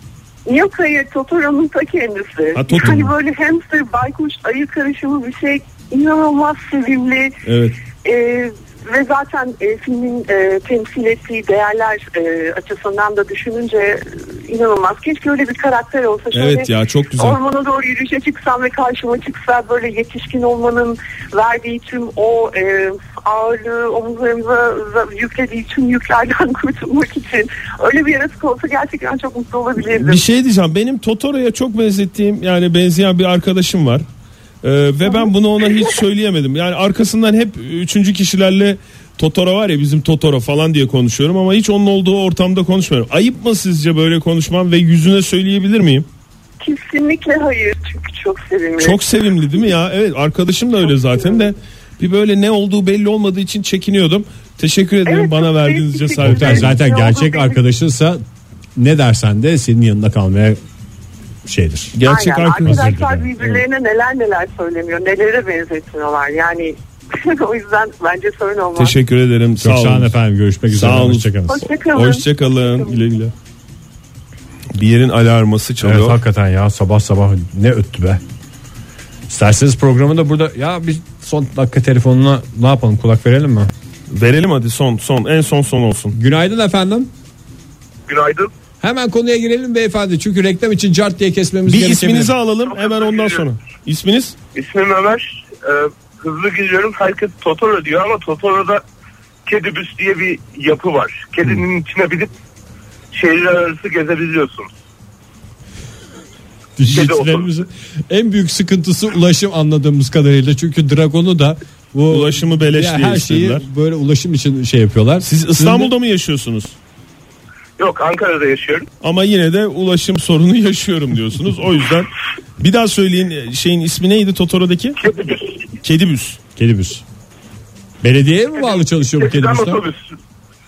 Yok hayır Totoro'nun ta kendisi. Ha, Totoro. Hani böyle hamster, baykuş, ayı karışımı bir şey. İnanılmaz sevimli. Evet. Ee, ve zaten e, filmin e, temsil ettiği değerler e, açısından da düşününce e, inanılmaz. Keşke öyle bir karakter olsa. Şöyle Evet ya, çok güzel. Ormana doğru yürüyüşe çıksam ve karşıma çıksa böyle yetişkin olmanın verdiği tüm o e, ağırlığı omuzlarımıza za- yüklediği tüm yüklerden kurtulmak için öyle bir yaratık olsa gerçekten çok mutlu olabilirdim. Bir şey diyeceğim. Benim Totoro'ya çok benzettiğim yani benzeyen bir arkadaşım var. Ee, ve ben bunu ona hiç söyleyemedim. Yani arkasından hep üçüncü kişilerle Totoro var ya bizim Totoro falan diye konuşuyorum ama hiç onun olduğu ortamda konuşmuyorum. Ayıp mı sizce böyle konuşmam ve yüzüne söyleyebilir miyim? Kesinlikle hayır çünkü çok sevimli. Çok sevimli değil mi ya? Evet arkadaşım da öyle zaten de bir böyle ne olduğu belli olmadığı için çekiniyordum. Teşekkür ederim Evet, bana çok verdiğiniz keyifli cesaret. fikirler. Yani Evet, zaten yolda gerçek benim- arkadaşınsa ne dersen de senin yanında kalmaya şeydir. Gerçek Aynen. arkadaş. Arkadaşlar Özür dilerim. birbirlerine neler neler söyleniyor. Nelere benzetiyorlar. Yani o yüzden bence sorun olmaz. Teşekkür ederim. Çok Sağ sağ olun olun. efendim. Görüşmek üzere. Sağ olun. Hoşçakalın. Hoşçakalın. Hoşçakalın. Güle güle. Bir yerin alarması çalıyor. Evet hakikaten ya sabah sabah ne öttü be. İsterseniz programı da burada ya biz son dakika telefonuna ne yapalım kulak verelim mi? Verelim hadi son son en son son olsun. Günaydın efendim. Günaydın. Hemen konuya girelim beyefendi. Çünkü reklam için cart diye kesmemiz Bir gerekebilir. isminizi alalım hemen ondan sonra. İsminiz? İsmim Ömer. Ee, hızlı gidiyorum. Herkes Totoro diyor ama Totoro'da kedibüs diye bir yapı var. Kedinin içine binip şehirler arası gezebiliyorsun. Dinleyicilerimizin en büyük sıkıntısı ulaşım anladığımız kadarıyla. Çünü Dragon'u da bu Ulaşımı beleş ya diye her şeyi istediler. böyle ulaşım için şey yapıyorlar. Siz İstanbul'da mı yaşıyorsunuz? Yok Ankara'da yaşıyorum. Ama yine de ulaşım sorunu yaşıyorum diyorsunuz. O yüzden bir daha söyleyin e, şeyin ismi neydi Totoro'daki? Kedibüs. Kedibüs. Kedibüs. Belediyeye mi bağlı çalışıyor bu Kediden kedibüsler? otobüs.